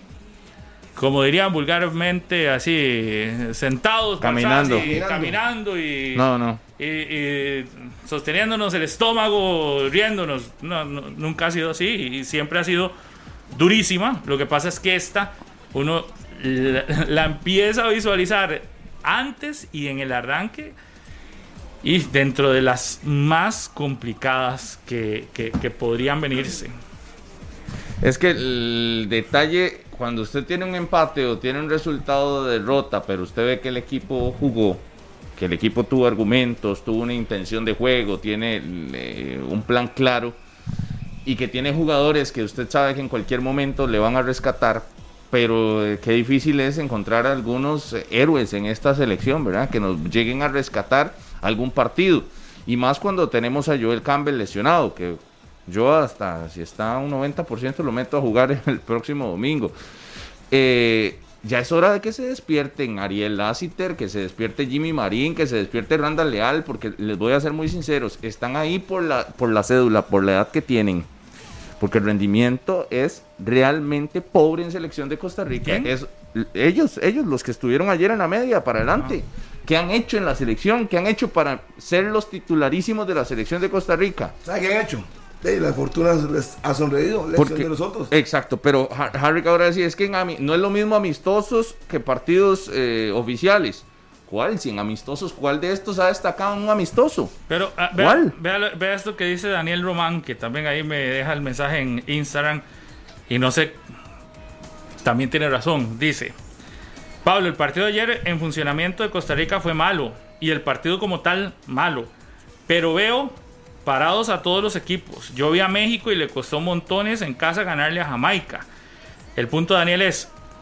como dirían vulgarmente, así, sentados, caminando, y, caminando y, no, no. Y, sosteniéndonos el estómago, riéndonos. No, nunca ha sido así y siempre ha sido durísima. Lo que pasa es que esta, uno la, empieza a visualizar antes y en el arranque y dentro de las más complicadas que, que podrían venirse. Es que el detalle cuando usted tiene un empate o tiene un resultado de derrota, pero usted ve que el equipo jugó, que el equipo tuvo argumentos, tuvo una intención de juego, tiene un plan claro y que tiene jugadores que usted sabe que en cualquier momento le van a rescatar, pero eh, qué difícil es encontrar algunos eh, héroes en esta selección, ¿verdad? Que nos lleguen a rescatar algún partido. Y más cuando tenemos a Joel Campbell lesionado, que yo hasta si está un 90% lo meto a jugar el próximo domingo. Eh, ya es hora de que se despierten Ariel Lassiter, que se despierte Jimmy Marín, que se despierte Randall Leal, porque les voy a ser muy sinceros, están ahí por la, por la cédula, por la edad que tienen. Porque el rendimiento es realmente pobre en selección de Costa Rica. ¿Quién? Es, ellos, ellos, los que estuvieron ayer en la media para adelante. ¿Qué han hecho en la selección? ¿Qué han hecho para ser los titularísimos de la selección de Costa Rica? ¿Sabe qué han hecho? Ey, la fortuna les ha sonreído, Porque- de los otros. Exacto, pero Ha- Harry ahora decía, es que en no es lo mismo amistosos que partidos eh, oficiales. ¿Cuál? Si en amistosos, ¿cuál de estos ha destacado en un amistoso? Pero ah, vea, ¿Cuál? vea vea esto que dice Daniel Román, que también ahí me deja el mensaje en Instagram. Y no sé, también tiene razón. Dice, Pablo, el partido de ayer en funcionamiento de Costa Rica fue malo. Y el partido como tal, malo. Pero veo parados a todos los equipos. Yo vi a México y le costó montones en casa ganarle a Jamaica. El punto, Daniel, es,